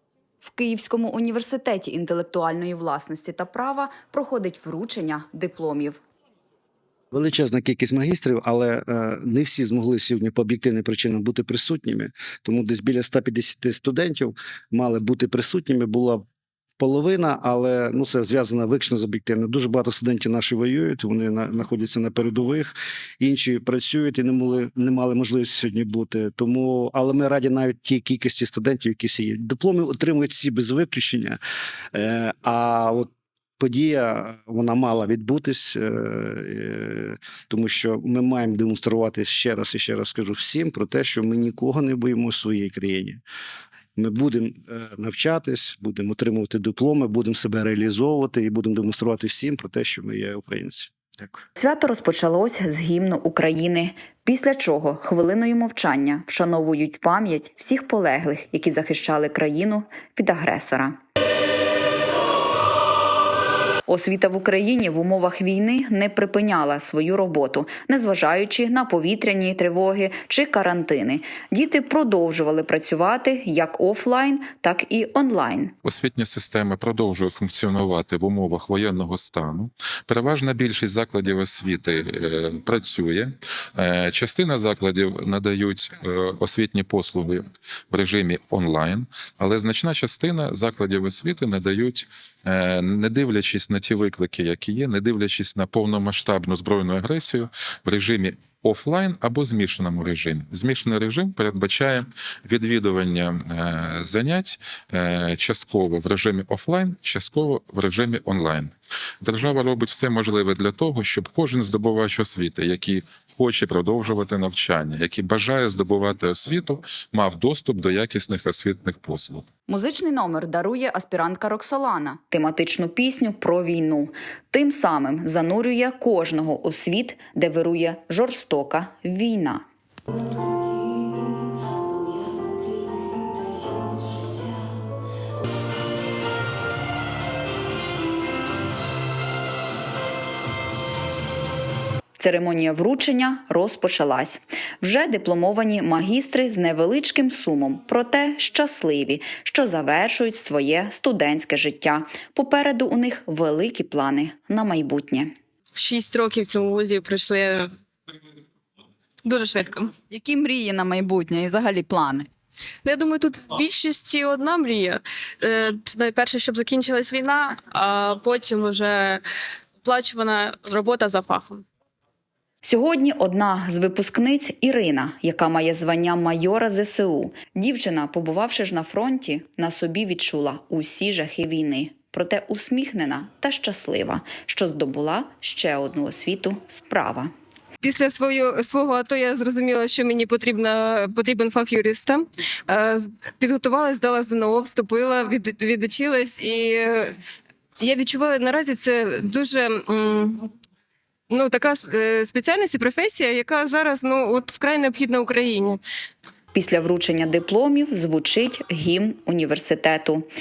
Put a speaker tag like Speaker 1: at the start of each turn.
Speaker 1: В Київському університеті інтелектуальної власності та права проходить вручення дипломів.
Speaker 2: Величезна кількість магістрів, але е, не всі змогли сьогодні по об'єктивним причинам бути присутніми. Тому десь біля 150 студентів мали бути присутніми. Була половина, але ну це зв'язано виключно з об'єктивним. Дуже багато студентів наші воюють. Вони на, знаходяться на передових, інші працюють і не мали не мали можливості сьогодні бути. Тому, але ми раді навіть тій кількості студентів, які всі є. Дипломи отримують всі без виключення. Е, а от подія вона мала відбутись, е, е, тому що ми маємо демонструвати ще раз і ще раз скажу всім про те, що ми нікого не боїмо в своїй країні. Ми будемо е, навчатись, будемо отримувати дипломи, будемо себе реалізовувати і будемо демонструвати всім про те, що ми є українці. Дякую.
Speaker 1: Свято розпочалось з гімну України, після чого хвилиною мовчання вшановують пам'ять всіх полеглих, які захищали країну від агресора. Освіта в Україні в умовах війни не припиняла свою роботу, незважаючи на повітряні тривоги чи карантини. Діти продовжували працювати як офлайн, так і онлайн.
Speaker 3: Освітня система продовжує функціонувати в умовах воєнного стану. Переважна більшість закладів освіти е, працює. Е, частина закладів надають е, освітні послуги в режимі онлайн, але значна частина закладів освіти надають, не дивлячись на ті виклики, які є, не дивлячись на повномасштабну збройну агресію в режимі. Офлайн або змішаному режимі. Змішаний режим передбачає відвідування е, занять е, частково в режимі офлайн, частково в режимі онлайн. Держава робить все можливе для того, щоб кожен здобувач освіти, який хоче продовжувати навчання, який бажає здобувати освіту, мав доступ до якісних освітних послуг.
Speaker 1: Музичний номер дарує аспірантка Роксолана, тематичну пісню про війну. Тим самим занурює кожного у світ, де вирує жорстока війна. Церемонія вручення розпочалась. Вже дипломовані магістри з невеличким сумом, проте щасливі, що завершують своє студентське життя. Попереду у них великі плани на майбутнє.
Speaker 4: Шість років в цьому вузі пройшли дуже швидко.
Speaker 1: Які мрії на майбутнє і взагалі плани?
Speaker 4: Ну, Я думаю, тут в більшості одна мрія. Е, Найперше, щоб закінчилась війна, а потім вже оплачувана робота за фахом.
Speaker 1: Сьогодні одна з випускниць Ірина, яка має звання майора ЗСУ. Дівчина, побувавши ж на фронті, на собі відчула усі жахи війни. Проте усміхнена та щаслива, що здобула ще одну освіту справа.
Speaker 5: Після свого, свого АТО я зрозуміла, що мені потрібна, потрібен фах юриста. Е, Підготувалась, здала ЗНО, вступила, від, відучилась, і е, я відчуваю наразі це дуже. Ну, така е, спеціальність і професія, яка зараз ну от вкрай необхідна Україні.
Speaker 1: Після вручення дипломів звучить гімн університету.